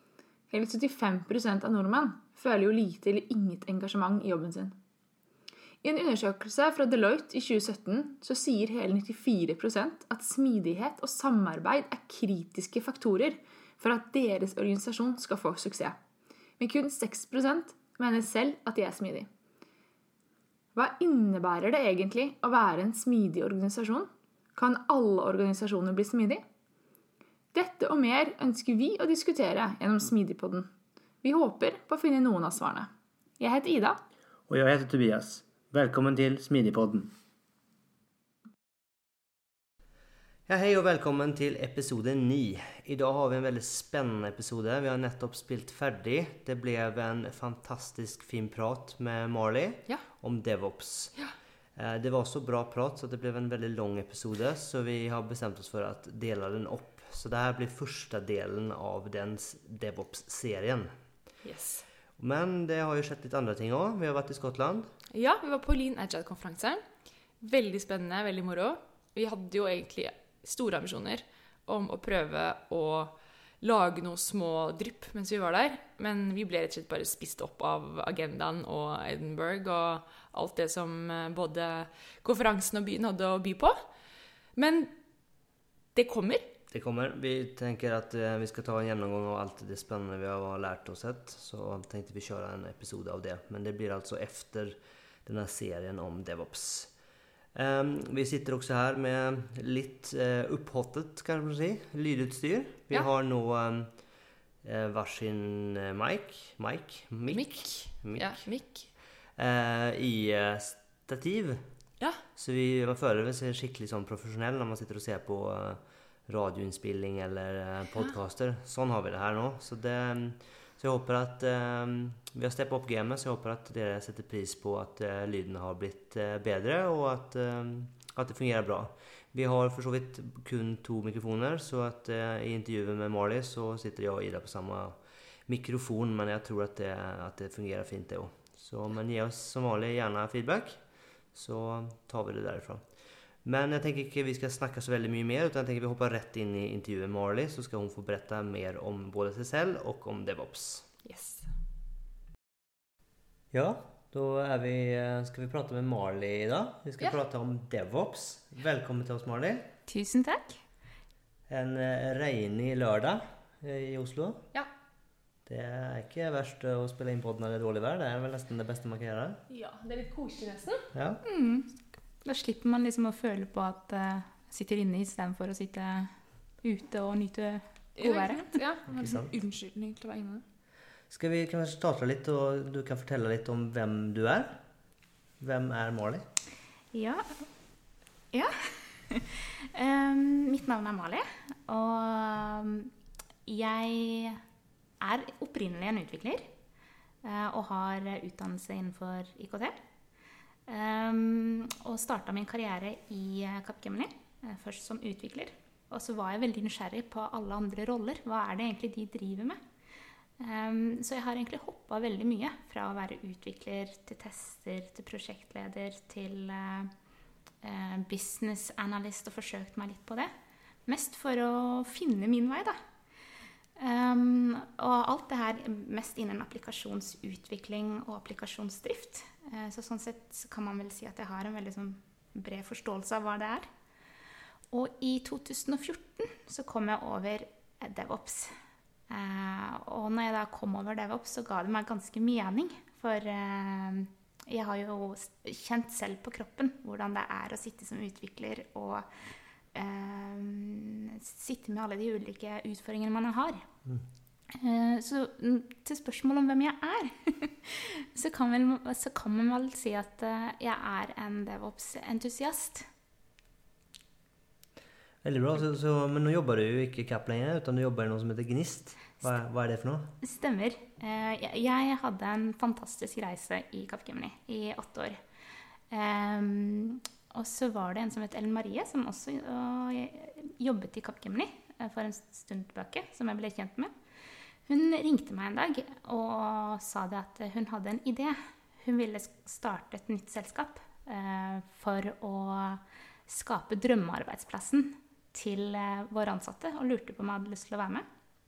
Hele 75% av nordmenn føler jo lite eller inget engasjement i jobben sin. I en undersøkelse fra Deloitte i 2017 så sier hele 94% at smidighet og samarbeid er kritiske faktorer for at deres organisasjon skal få suksess. Men kun 6% mener selv at de er smidige. Hva innebærer det egentlig å være en smidig organisasjon? Kan alle organisasjoner bli smidige? Dette og mer ønsker vi å diskutere gjennom Smidigpodden. Vi håper på å finne noen av svarene. Jeg heter Ida. Og jeg heter Tobias. Velkommen til Smidigpodden. Ja, hei og velkommen til episode 9. I dag har vi en veldig spennende episode. Vi har nettopp spilt ferdig. Det ble en fantastisk fin prat med Marley Ja. om DevOps. Ja. Eh, Det var så bra prat så det ble en veldig lang episode, så vi har bestemt oss for å dele den opp. Så dette blir første delen av den DevOps-serien. Yes. Men det har jo skjedd litt andre ting òg. Vi har vært i Skottland. Ja, vi var på Lean Agile-konferanse. Veldig spennende, veldig moro. Vi hadde jo egentlig store ambisjoner om å prøve å lage noen små drypp mens vi var der, men vi ble rett og slett bare spist opp av agendaen og Edinburgh og alt det som eh, både konferansen og byen hadde å by på. Men det kommer. Det kommer. Vi tenker at eh, vi skal ta en gjennomgang av alt det spennende vi har lært oss sett. Så tenkte vi kjøre en episode av det. Men det blir altså etter denne serien om DevOps. Ehm, vi sitter også her med litt uh, opphottet, kan man si, lydutstyr. Vi Ja. har nå uh, varsin uh, mic, mic, mic, Mikk. mic, Ja, mic. eh, i eh, stativ. Ja. Så vi, man føler seg skikkelig sånn profesjonell når man sitter og ser på eh, radioinnspilling eller podkaster. podcaster. Sånn har vi det her nå. Så, det, så jeg håper at eh, Vi har steppet opp gamet, så jeg håper at dere setter pris på at uh, lyden har blitt eh, bedre, og at, eh, at det fungerer bra. Vi har for så vidt kun to mikrofoner, så at eh, i intervjuet med Marley så sitter jeg og Ida på samme mikrofon, men jeg tror at det, at det fungerer fint, det òg. Så, men gi oss som vanlig gjerne feedback, så tar vi det derifra. Men jeg tenker ikke vi skal snakke så veldig mye mer, utan jeg tenker vi hopper rett inn i intervjuet med Arlie, så skal hun få berette mer om både seg selv og om DevOps. Yes. Ja, da er vi, skal vi prate med Marley i dag. Vi skal Ja. prate om DevOps. Velkommen til oss, Marley. Tusen takk. En eh, regnig lørdag eh, i Oslo. Ja. Det er ikke verst å spille inn podden når det er dårlig vær. Det er vel nesten det beste man kan gjøre. Ja, det er litt koselig nesten. Ja. Mm. Da slipper man liksom å føle på at uh, sitter inne istedenfor å sitte ute og nyte godværet. Ja, ja. det en unnskyldning til å være inne. Skal vi kanskje starte litt, og du kan fortelle litt om hvem du er? Hvem er Marley? Ja. ja. um, mitt navn er Mali, og jeg er opprinnelig en utvikler eh, og har utdannelse innenfor IKT. Um, og starta min karriere i uh, Capgemini, eh, først som utvikler. Og så var jeg veldig nysgjerrig på alle andre roller. Hva er det egentlig de driver med? Um, så jeg har egentlig hoppa veldig mye. Fra å være utvikler til tester til prosjektleder til uh, business analyst og forsøkt meg litt på det. Mest for å finne min vei, da. Um, og alt det her mest innen applikasjonsutvikling og applikasjonsdrift. Eh, så sånn sett så kan man vel si at jeg har en veldig sånn bred forståelse av hva det er. Og i 2014 så kom jeg over DevOps. Eh, og når jeg da kom over DevOps, så ga det meg ganske mening. For eh, jeg har jo kjent selv på kroppen hvordan det er å sitte som utvikler og sitte med alle de ulike utfordringene man har. Eh, så mm, til spørsmålet om hvem jeg er, så, kan vel, så kan man vel si at eh, jeg er en DevOps-entusiast. Veldig bra. Så, så, men nå jobber du jo ikke i Cap lenger, utan du jobber i noe som heter Gnist. Hva, hva er det for noe? Stemmer. Eh, jeg, jeg hadde en fantastisk reise i Capgemini i åtte år. Um, og så var det en som het Ellen Marie, som også og jobbet i Capgemini. eh, for en stund tilbake, som jeg ble kjent med. Hun ringte meg en dag og sa det at hun hadde en idé. Hun ville starte et nytt selskap eh, for å skape drømmearbeidsplassen til eh, våre ansatte, og lurte på om jeg hadde lyst til å være med.